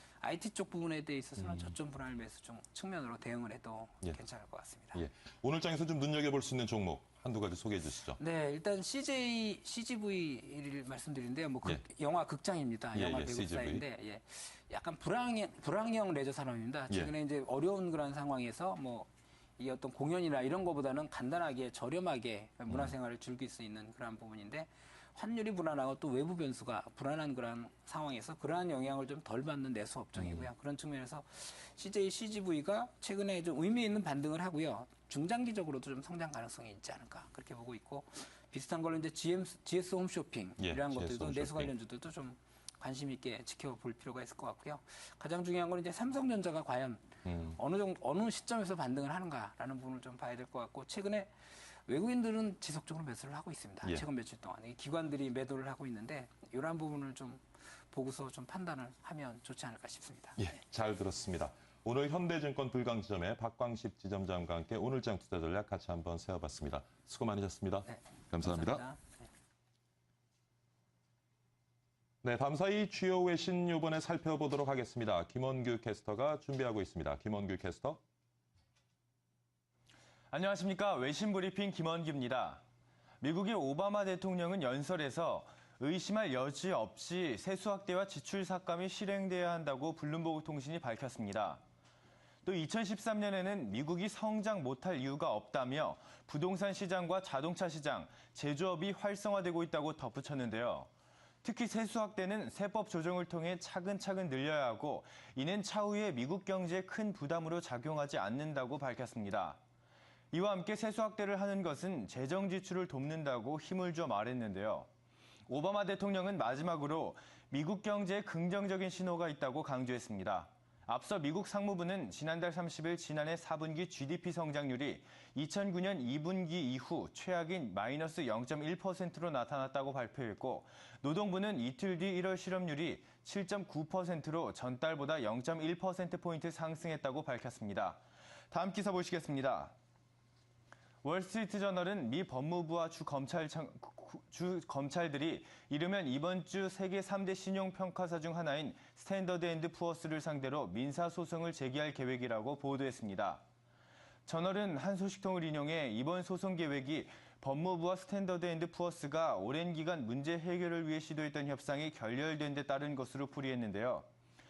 IT 쪽 부분에 대해 있어서는 저점 분할 매수 중 측면으로 대응을 해도 음. 예. 괜찮을 것 같습니다. 예. 오늘 장에서 좀 눈여겨볼 수 있는 종목 한두 가지 소개해 주시죠. 네, 일단 CJ, CGV를 말씀드리는데요. 뭐 극- 예. 영화 극장입니다. 예, 영화 예, 배급사인데 예. 약간 불황형, 불황형 레저 산업입니다. 예. 최근에 이제 어려운 그런 상황에서 뭐 이 어떤 공연이나 이런 거보다는 간단하게 저렴하게 문화생활을 즐길 수 있는 그러한 부분인데 환율이 불안하고 또 외부 변수가 불안한 그런 상황에서 그러한 영향을 좀 덜 받는 내수 업종이고요. 그런 측면에서 CJ, CGV가 최근에 좀 의미 있는 반등을 하고요. 중장기적으로도 좀 성장 가능성이 있지 않을까 그렇게 보고 있고 비슷한 걸로 이제 GM, GS 홈쇼핑 예, 이러한 GS 것들도 홈쇼핑. 내수 관련주들도 좀 관심 있게 지켜볼 필요가 있을 것 같고요. 가장 중요한 건 이제 삼성전자가 과연 음. 어느 정도 어느 시점에서 반등을 하는가라는 부분을 좀 봐야 될 것 같고 최근에 외국인들은 지속적으로 매수를 하고 있습니다. 예. 최근 며칠 동안 이 기관들이 매도를 하고 있는데 이러한 부분을 좀 보고서 좀 판단을 하면 좋지 않을까 싶습니다. 예, 잘 들었습니다. 오늘 현대증권 불광지점의 박광식 지점장과 함께 오늘장 투자 전략 같이 한번 세워봤습니다. 수고 많으셨습니다. 네, 감사합니다. 감사합니다. 네. 네, 밤사이 주요 외신 요번에 살펴보도록 하겠습니다. 김원규 캐스터가 준비하고 있습니다. 김원규 캐스터. 안녕하십니까. 외신 브리핑 김원기입니다. 미국의 오바마 대통령은 연설에서 의심할 여지 없이 세수 확대와 지출 삭감이 실행돼야 한다고 블룸버그 통신이 밝혔습니다. 또 2013년에는 미국이 성장 못할 이유가 없다며 부동산 시장과 자동차 시장, 제조업이 활성화되고 있다고 덧붙였는데요. 특히 세수 확대는 세법 조정을 통해 차근차근 늘려야 하고 이는 차후에 미국 경제에 큰 부담으로 작용하지 않는다고 밝혔습니다. 이와 함께 세수 확대를 하는 것은 재정 지출을 돕는다고 힘을 줘 말했는데요. 오바마 대통령은 마지막으로 미국 경제에 긍정적인 신호가 있다고 강조했습니다. 앞서 미국 상무부는 지난달 30일 지난해 4분기 GDP 성장률이 2009년 2분기 이후 최악인 마이너스 0.1%로 나타났다고 발표했고 노동부는 이틀 뒤 1월 실업률이 7.9%로 전달보다 0.1%포인트 상승했다고 밝혔습니다. 다음 기사 보시겠습니다. 월스트리트 저널은 미 법무부와 주 검찰 주 검찰들이 이르면 이번 주 세계 3대 신용 평가사 중 하나인 스탠더드 앤드 푸어스를 상대로 민사 소송을 제기할 계획이라고 보도했습니다. 저널은 한 소식통을 인용해 이번 소송 계획이 법무부와 스탠더드 앤드 푸어스가 오랜 기간 문제 해결을 위해 시도했던 협상이 결렬된 데 따른 것으로 풀이했는데요.